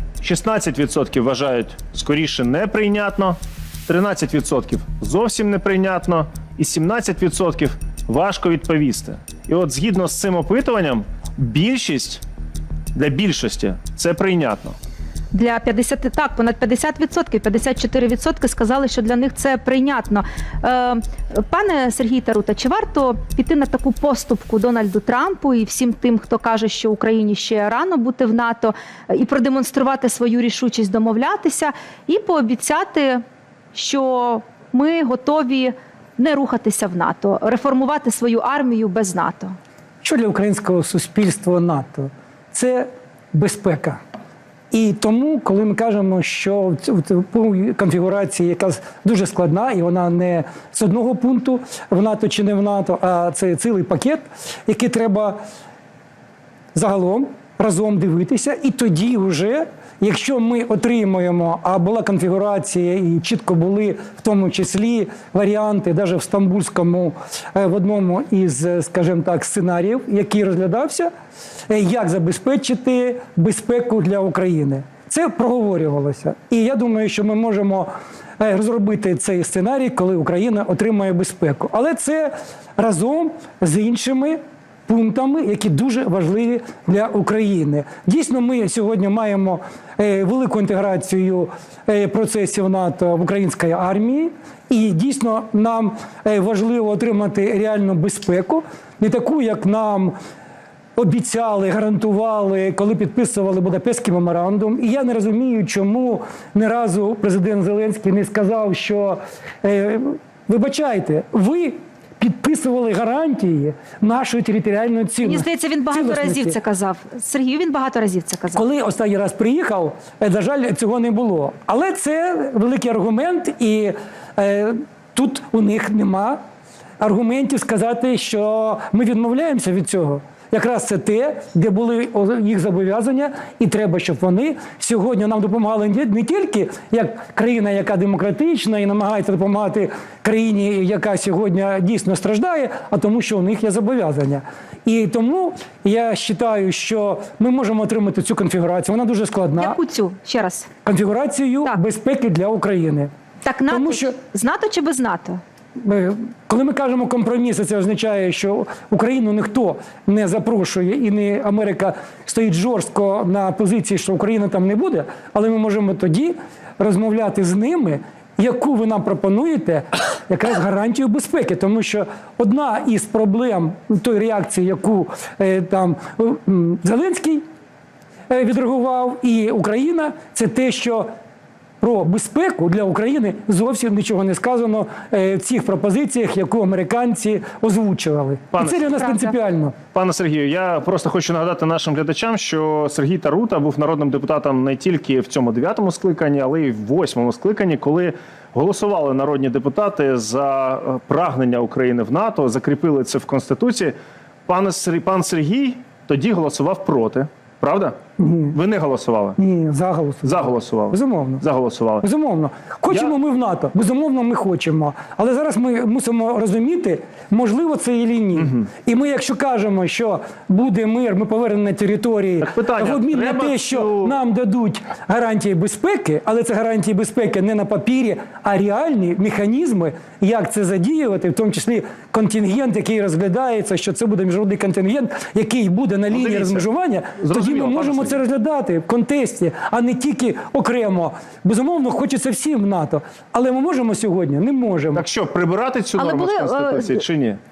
16% вважають скоріше неприйнятно, 13% зовсім неприйнятно, і 17% важко відповісти. І от згідно з цим опитуванням, більшість для більшості це прийнятно. Для 50, так, понад 50%, 54% сказали, що для них це прийнятно. Е, пане Сергій Тарута, чи варто піти на таку поступку Дональду Трампу і всім тим, хто каже, що Україні ще рано бути в НАТО, і продемонструвати свою рішучість домовлятися, і пообіцяти, що ми готові не рухатися в НАТО, реформувати свою армію без НАТО? Що для українського суспільства НАТО? Це безпека. І тому, коли ми кажемо, що в конфігурації, яка дуже складна, і вона не з одного пункту в НАТО чи не в НАТО, а це цілий пакет, який треба загалом разом дивитися, і тоді вже, якщо ми отримаємо, а була конфігурація, і чітко були в тому числі варіанти, навіть в стамбульському е, в одному із, е, скажімо так, сценаріїв, який розглядався, е, як забезпечити безпеку для України. Це проговорювалося. І я думаю, що ми можемо розробити цей сценарій, коли Україна отримає безпеку. Але це разом з іншими пунктами, які дуже важливі для України. Дійсно, ми сьогодні маємо е, велику інтеграцію е, процесів НАТО в українській армії, і дійсно нам е, важливо отримати реальну безпеку, не таку, як нам. Обіцяли, гарантували, коли підписували Будапештський меморандум. І я не розумію, чому не разу президент Зеленський не сказав, що е, вибачайте, ви підписували гарантії нашої територіальної цілості. Мені здається, він багато разів це казав. Сергію, він багато разів це казав. Коли останній раз приїхав, е, на жаль, цього не було. Але це великий аргумент, і е, тут у них нема аргументів сказати, що ми відмовляємося від цього. Якраз це те, де були їх зобов'язання, і треба, щоб вони сьогодні нам допомагали не- тільки як країна, яка демократична і намагається допомагати країні, яка сьогодні дійсно страждає, а тому, що у них є зобов'язання. І тому я вважаю, що ми можемо отримати цю конфігурацію. Вона дуже складна. Яку цю? Ще раз. Конфігурацію Так. безпеки для України. Так НАТО Тому що- з НАТО чи без НАТО? Коли ми кажемо компроміси, це означає, що Україну ніхто не запрошує, і не Америка стоїть жорстко на позиції, що Україна там не буде. Але ми можемо тоді розмовляти з ними, яку ви нам пропонуєте, якраз гарантію безпеки. Тому що одна із проблем тої реакції, яку е, там Зеленський е, відреагував, і Україна, це те, що про безпеку для України зовсім нічого не сказано е, в цих пропозиціях, яку американці озвучували. Пане і це для нас Правда. принципіально. Пане Сергію, я просто хочу нагадати нашим глядачам, що Сергій Тарута був народним депутатом не тільки в цьому дев'ятому скликанні, але й в восьмому скликанні, коли голосували народні депутати за е, прагнення України в НАТО, закріпили це в Конституції. Пане пан Сергій тоді голосував проти, правда? Ви не голосували? Ні, заголосу. Заголосували. Безумовно. Заголосували. Безумовно. Хочемо Я- ми в НАТО. Безумовно, ми хочемо. Але зараз ми мусимо розуміти, можливо, це і ні. І ми, якщо кажемо, що буде мир, ми повернемо на території Так питання, в обмін на те, що цю- нам дадуть гарантії безпеки, але це гарантії безпеки не на папірі, а реальні механізми, як це задіювати, в тому числі контингент, який розглядається, що це буде міжнародний контингент, який буде на лінії розмежування. Тоді ми можемо Сергію. це розглядати в контексті, а не тільки окремо. Безумовно, хочеться всім в НАТО, але ми можемо сьогодні? Не можемо. Так що, прибирати цю Але норму були, з Конституції е, чи ні?